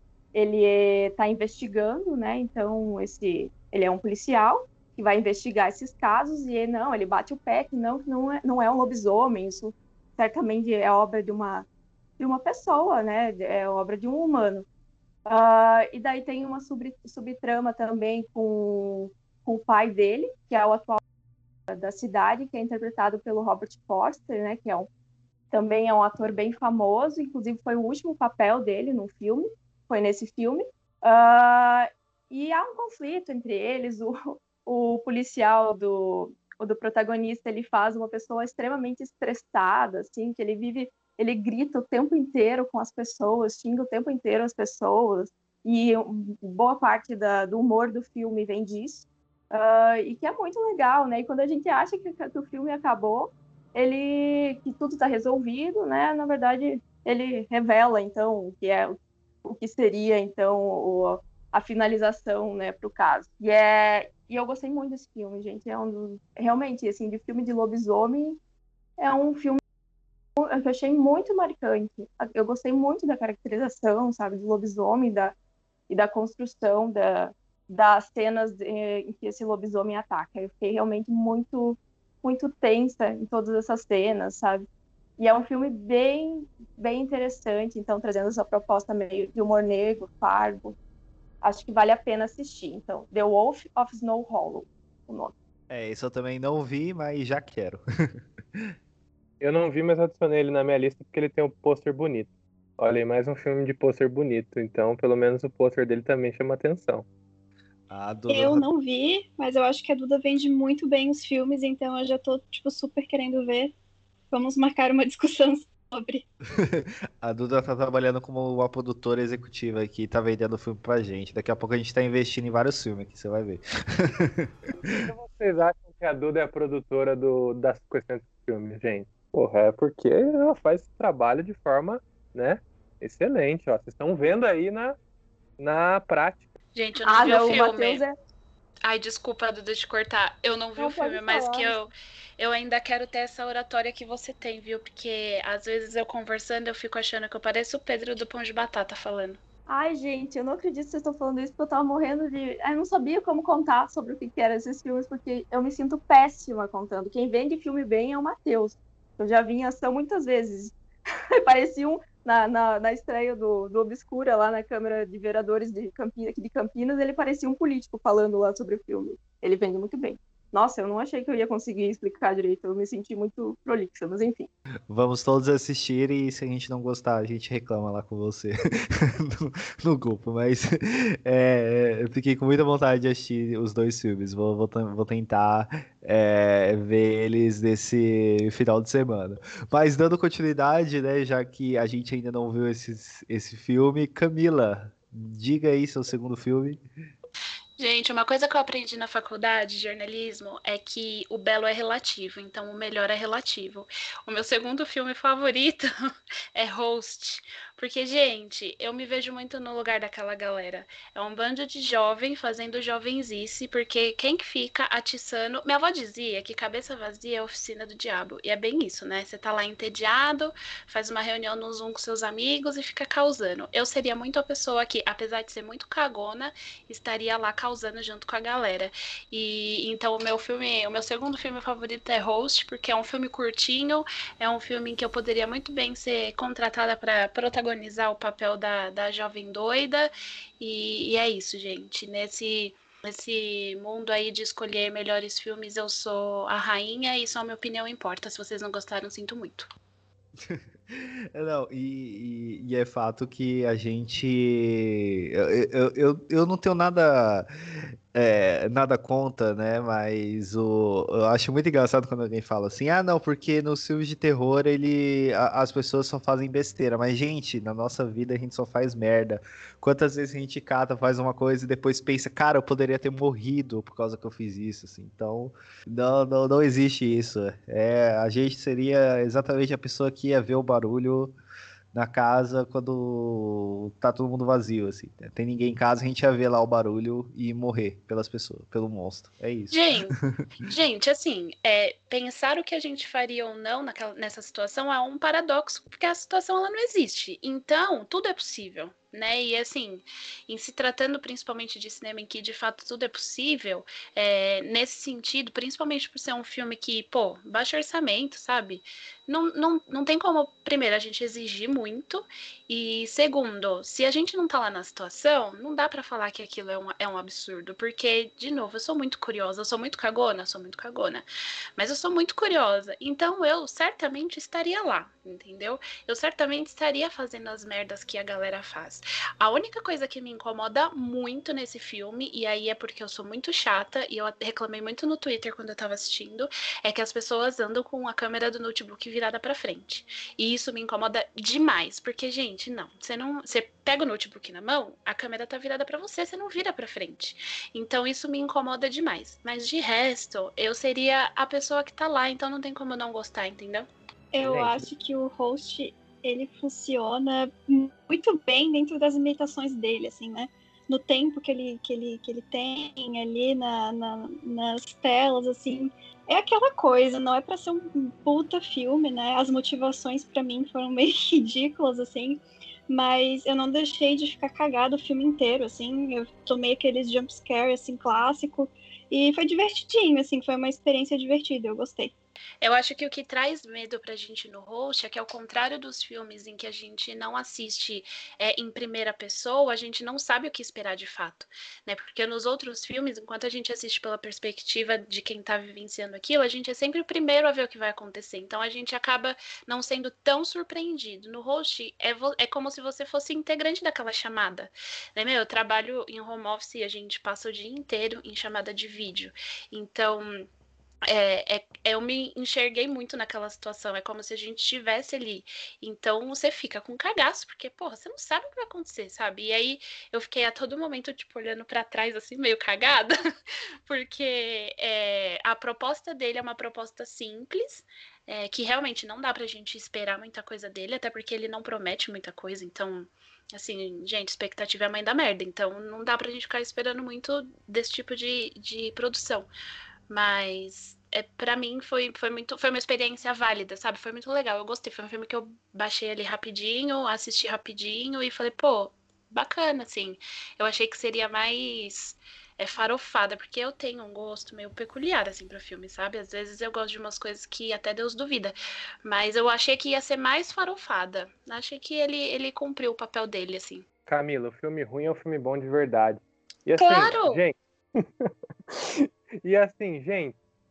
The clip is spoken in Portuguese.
ele está investigando, né? Então esse, ele é um policial que vai investigar esses casos e não, ele bate o pé que não, que não é, não é um lobisomem, isso certamente é obra de uma de uma pessoa, né? É obra de um humano. Uh, e daí tem uma sub, subtrama também com com o pai dele, que é o atual da cidade, que é interpretado pelo Robert Forster, né, que é um, também é um ator bem famoso, inclusive foi o último papel dele no filme, foi nesse filme. Uh, e há um conflito entre eles, o, o policial do, o do protagonista, ele faz uma pessoa extremamente estressada, assim, que ele vive, ele grita o tempo inteiro com as pessoas, xinga o tempo inteiro as pessoas, e boa parte da, do humor do filme vem disso. Uh, e que é muito legal, né? E quando a gente acha que, que o filme acabou, ele que tudo está resolvido, né? Na verdade, ele revela então o que é o que seria então o, a finalização, né, para o caso. E é e eu gostei muito desse filme, gente. É um dos, realmente assim de filme de lobisomem é um filme que eu achei muito marcante. Eu gostei muito da caracterização, sabe, do lobisomem, da e da construção da das cenas em que esse lobisomem ataca. Eu fiquei realmente muito, muito tensa em todas essas cenas, sabe? E é um filme bem, bem interessante, então trazendo essa proposta meio de humor negro, fargo. Acho que vale a pena assistir. Então, The Wolf of Snow Hollow, o nome. É, isso eu também não vi, mas já quero. eu não vi, mas adicionei ele na minha lista porque ele tem um pôster bonito. Olha, mais um filme de pôster bonito, então pelo menos o pôster dele também chama atenção. Duda... Eu não vi, mas eu acho que a Duda vende muito bem os filmes, então eu já tô, tipo, super querendo ver. Vamos marcar uma discussão sobre. a Duda tá trabalhando como uma produtora executiva aqui, tá vendendo filme pra gente. Daqui a pouco a gente tá investindo em vários filmes aqui, você vai ver. Por que vocês acham que a Duda é a produtora do, das questões dos filmes, gente? Porra, é porque ela faz esse trabalho de forma, né, excelente, ó. Vocês estão vendo aí na, na prática. Gente, eu não ah, vi não, o filme. É... Ai, desculpa, Duda, de cortar. Eu não vi não, o filme, mas que eu, eu ainda quero ter essa oratória que você tem, viu? Porque às vezes eu conversando, eu fico achando que eu pareço o Pedro do Pão de Batata falando. Ai, gente, eu não acredito que vocês estão falando isso, porque eu tava morrendo de. Eu não sabia como contar sobre o que, que eram esses filmes, porque eu me sinto péssima contando. Quem vende filme bem é o Matheus. Eu já vi em ação muitas vezes. parecia um, na, na, na, estreia do, do Obscura, lá na Câmara de Vereadores de Campinas, de Campinas, ele parecia um político falando lá sobre o filme. Ele vende muito bem. Nossa, eu não achei que eu ia conseguir explicar direito, eu me senti muito prolixa, mas enfim. Vamos todos assistir e se a gente não gostar, a gente reclama lá com você no, no, grupo. Mas é, eu fiquei com muita vontade de assistir os dois filmes. Vou, vou, vou tentar é, ver eles nesse final de semana. Mas dando continuidade, né, já que a gente ainda não viu esse, esse filme, Camila, diga aí seu segundo filme. Gente, uma coisa que eu aprendi na faculdade de jornalismo é que o belo é relativo, então o melhor é relativo. O meu segundo filme favorito é Host, porque, gente, eu me vejo muito no lugar daquela galera. É um bando de jovem fazendo jovenzice, porque quem que fica atiçando. Minha avó dizia que cabeça vazia é oficina do diabo. E é bem isso, né? Você tá lá entediado, faz uma reunião no Zoom com seus amigos e fica causando. Eu seria muito a pessoa que, apesar de ser muito cagona, estaria lá causando junto com a galera. E então o meu filme, o meu segundo filme favorito é Host, porque é um filme curtinho, é um filme em que eu poderia muito bem ser contratada para protagonizar protagonizar o papel da, da jovem doida. E, e é isso, gente. Nesse, nesse mundo aí de escolher melhores filmes, eu sou a rainha e só minha opinião importa. Se vocês não gostaram, sinto muito. Não, e, e, e, é fato que a gente. Eu, eu, eu, eu não tenho nada é, nada conta, né? Mas o, eu acho muito engraçado quando alguém fala assim: ah, não, porque nos filmes de terror ele, a, as pessoas só fazem besteira. Mas, gente, na nossa vida a gente só faz merda. Quantas vezes a gente cata, faz uma coisa e depois pensa, cara, eu poderia ter morrido por causa que eu fiz isso. Assim. Então, não, não, não existe isso. É, a gente seria exatamente a pessoa que ia ver o barulho na casa quando tá todo mundo vazio, assim. Né? Tem ninguém em casa, a gente ia ver lá o barulho e morrer pelas pessoas, pelo monstro. É isso. Gente, gente assim, é, pensar o que a gente faria ou não naquela, nessa situação é um paradoxo, porque a situação ela não existe. Então, tudo é possível né? E assim, em se tratando principalmente de cinema em que de fato tudo é possível, é, nesse sentido, principalmente por ser um filme que, pô, baixo orçamento, sabe? Não, não, não tem como, primeiro, a gente exigir muito, e segundo, se a gente não tá lá na situação, não dá para falar que aquilo é um, é um absurdo, porque, de novo, eu sou muito curiosa, eu sou muito cagona, sou muito cagona, mas eu sou muito curiosa, então eu certamente estaria lá, entendeu? Eu certamente estaria fazendo as merdas que a galera faz. A única coisa que me incomoda muito nesse filme, e aí é porque eu sou muito chata, e eu reclamei muito no Twitter quando eu tava assistindo, é que as pessoas andam com a câmera do notebook virada para frente. E isso me incomoda demais, porque, gente, não. Você não. Você pega o notebook na mão, a câmera tá virada para você, você não vira para frente. Então isso me incomoda demais. Mas de resto, eu seria a pessoa que tá lá, então não tem como não gostar, entendeu? Eu acho que o host ele funciona muito bem dentro das limitações dele, assim, né? No tempo que ele, que ele, que ele tem ali na, na nas telas, assim, é aquela coisa, não é para ser um puta filme, né? As motivações para mim foram meio ridículas, assim, mas eu não deixei de ficar cagado o filme inteiro, assim, eu tomei aqueles jumpscare, assim, clássico, e foi divertidinho, assim, foi uma experiência divertida, eu gostei. Eu acho que o que traz medo pra gente no host é que, ao contrário dos filmes em que a gente não assiste é, em primeira pessoa, a gente não sabe o que esperar de fato. Né? Porque nos outros filmes, enquanto a gente assiste pela perspectiva de quem tá vivenciando aquilo, a gente é sempre o primeiro a ver o que vai acontecer. Então a gente acaba não sendo tão surpreendido. No host, é, é como se você fosse integrante daquela chamada. Né? Meu, eu trabalho em home office e a gente passa o dia inteiro em chamada de vídeo. Então é, é, eu me enxerguei muito naquela situação. É como se a gente estivesse ali. Então você fica com cagaço, porque, porra, você não sabe o que vai acontecer, sabe? E aí eu fiquei a todo momento, tipo, olhando para trás, assim, meio cagada, porque é, a proposta dele é uma proposta simples. É, que realmente não dá pra gente esperar muita coisa dele, até porque ele não promete muita coisa, então assim, gente, expectativa é a mãe da merda, então não dá pra gente ficar esperando muito desse tipo de, de produção. Mas é, para mim foi, foi muito foi uma experiência válida, sabe? Foi muito legal. Eu gostei. Foi um filme que eu baixei ali rapidinho, assisti rapidinho e falei, pô, bacana, assim. Eu achei que seria mais é farofada, porque eu tenho um gosto meio peculiar, assim, pra filme, sabe? Às vezes eu gosto de umas coisas que até Deus duvida. Mas eu achei que ia ser mais farofada. Achei que ele, ele cumpriu o papel dele, assim. Camila, o filme ruim é um filme bom de verdade. E assim, claro! Gente... e assim, gente,